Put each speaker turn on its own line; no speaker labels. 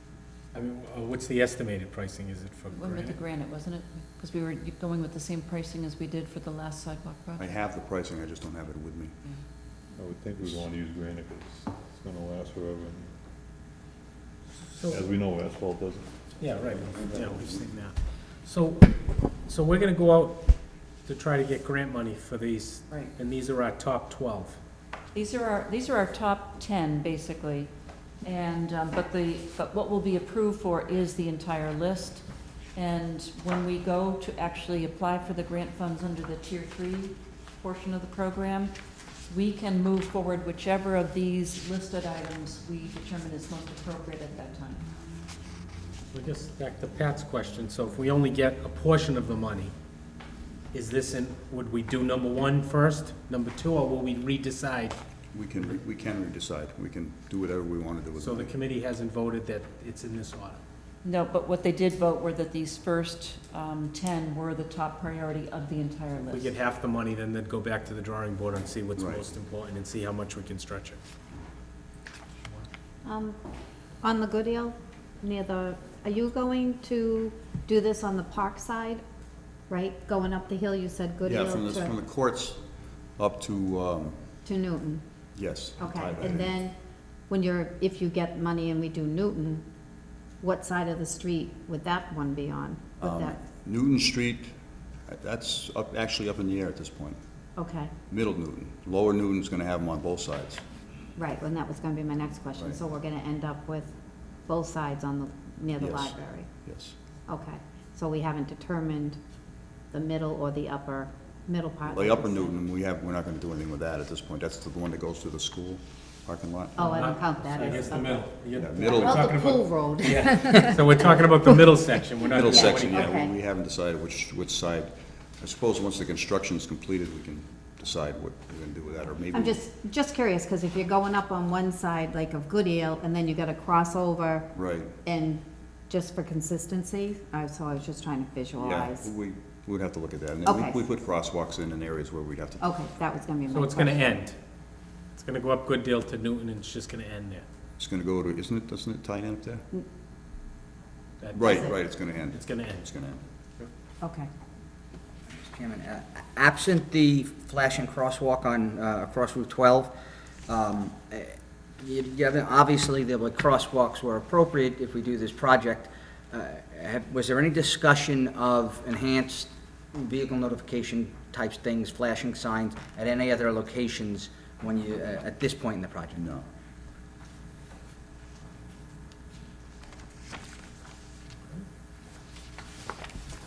I mean, uh, what's the estimated pricing, is it for
Went with the
granite?
granite, wasn't it? Because we were going with the same pricing as we did for the last sidewalk
I
project.
have the pricing, I just don't have it with me.
Yeah.
I would think we'd wanna use granite, 'cause it's gonna last forever, and
So,
as we know, asphalt doesn't.
yeah, right, yeah, we've seen that. So, so we're gonna go out to try to get grant money for these,
Right.
and these are our top twelve.
These are our, these are our top 10, basically. And, um, but the, but what will be approved for is the entire list. And when we go to actually apply for the grant funds under the Tier 3 portion of the program, we can move forward whichever of these listed items we determine is most appropriate at that time.
We're just back to Pat's question, so if we only get a portion of the money, is this in, would we do number one first, number two, or will we redecide?
We can, re- we can redecide, we can do whatever we want to do with
So the
it.
committee hasn't voted that it's in this order.
No, but what they did vote were that these first um, 10 were the top priority of the entire
If
list.
we get half the money, then then go back to the drawing board and see what's
Right.
most important and see how much we can stretch it.
Um, on the Goodale, near the, are you going to do this on the park side? Right, going up the hill, you said
Yeah, from
Goodale
the, from
to,
the courts up to, um,
to Newton,
yes.
okay,
Tyler.
and then, when you're, if you get money and we do Newton, what side of the street would that one be on? Would
Um,
that,
Newton Street, that's up, actually up in the air at this point.
okay,
Middle Newton, Lower Newton's gonna have them on both sides.
right, and that was gonna be my next question,
Right.
so we're gonna end up with both sides on the, near the
Yes.
library?
Yes,
Okay, so we haven't determined the middle or the upper, middle part?
the Upper Newton, we have, we're not gonna do anything with that at this point. That's the one that goes through the school parking lot.
Oh, I don't count that
I
as
guess the
upper.
middle.
Yeah, middle-
Well,
Talking
the
about-
pool road,
Yeah, so we're talking about the middle section, we're not.
Middle
doing
section,
any-
yeah, we-
Okay.
we haven't decided which, which side. I suppose once the construction's completed, we can decide what we're gonna do with that, or maybe.
I'm just, just curious, because if you're going up on one side, like of Goodale, and then you gotta cross over,
Right,
and just for consistency, I, so I was just trying to
yeah,
visualize.
we, we'd have to look at that. And then we-
Okay.
We put crosswalks in in areas where we'd have to,
Okay, that was gonna be my
So it's gonna
question.
end. It's gonna go up Good Deal to Newton and it's just gonna end there.
Oh.
it's gonna go to, isn't it, doesn't it tie in up there?
That-
Right, right, it's gonna end,
It's gonna end.
it's gonna end.
Okay,
Mr. Chairman, uh, absent the flashing crosswalk on, uh, across Route 12, um, eh, you you haven't, obviously, the like, crosswalks were appropriate if we do this project. Uh, have- Was there any discussion of enhanced vehicle notification types things, flashing signs, at any other locations when you, eh, at this point in the project?
No.